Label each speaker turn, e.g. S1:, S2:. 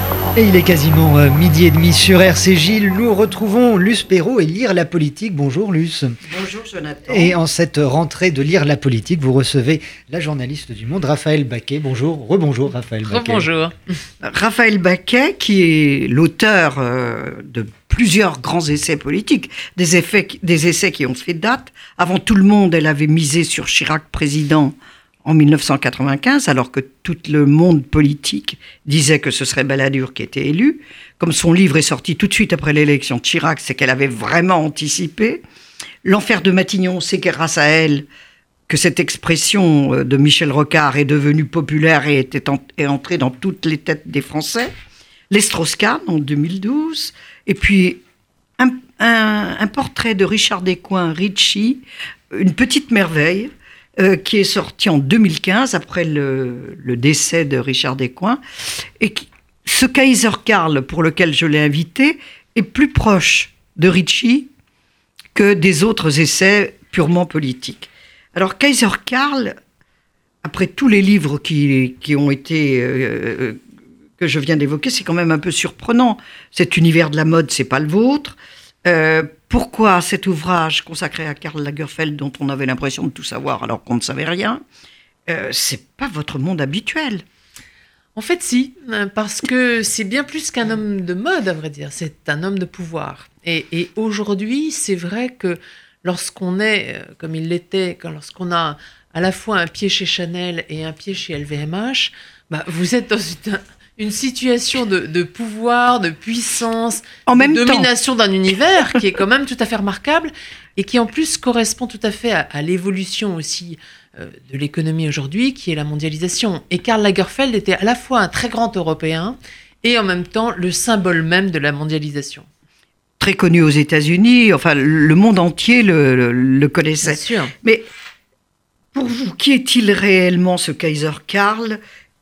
S1: Et il est quasiment euh, midi et demi sur RC Gilles. Nous retrouvons Luce Perrault et Lire la politique. Bonjour Luce.
S2: Bonjour Jonathan.
S1: Et en cette rentrée de Lire la politique, vous recevez la journaliste du Monde, Raphaël Baquet. Bonjour, rebonjour Raphaël Baquet.
S3: Rebonjour.
S2: Raphaël Baquet, qui est l'auteur euh, de plusieurs grands essais politiques, des, effets, des essais qui ont fait date. Avant tout le monde, elle avait misé sur Chirac président en 1995, alors que tout le monde politique disait que ce serait Balladur qui était élu. Comme son livre est sorti tout de suite après l'élection de Chirac, c'est qu'elle avait vraiment anticipé. L'enfer de Matignon, c'est grâce à elle que cette expression euh, de Michel Rocard est devenue populaire et était est entrée dans toutes les têtes des Français. L'Estroscan en 2012, et puis un, un portrait de Richard Descoings, Ricci, une petite merveille, euh, qui est sorti en 2015 après le, décès de Richard Descoings. Et ce Kaiser Karl pour lequel je l'ai invité est plus proche de Ritchie que des autres essais purement politiques. Alors Kaiser Karl, après tous les livres qui, ont été euh, que je viens d'évoquer, c'est quand même un peu surprenant. Cet univers de la mode, c'est pas le vôtre. Euh, pourquoi cet ouvrage consacré à Karl Lagerfeld, dont on avait l'impression de tout savoir alors qu'on ne savait rien, euh, c'est pas votre monde habituel?
S3: En fait, si, parce que c'est bien plus qu'un homme de mode, à vrai dire. C'est un homme de pouvoir. Et, aujourd'hui, c'est vrai que lorsqu'on est, euh, comme il l'était, lorsqu'on a à la fois un pied chez Chanel et un pied chez LVMH, bah, vous êtes dans une, une situation de, pouvoir, de puissance,
S2: en
S3: de domination d'un univers qui est quand même tout à fait remarquable et qui en plus correspond tout à fait à, l'évolution aussi euh, de l'économie aujourd'hui, qui est la mondialisation. Et Karl Lagerfeld était à la fois un très grand Européen et en même temps le symbole même de la mondialisation.
S2: Très connu aux États-Unis, enfin le monde entier le, le connaissait.
S3: Bien sûr.
S2: Mais pour vous, qui est-il réellement ce Kaiser Karl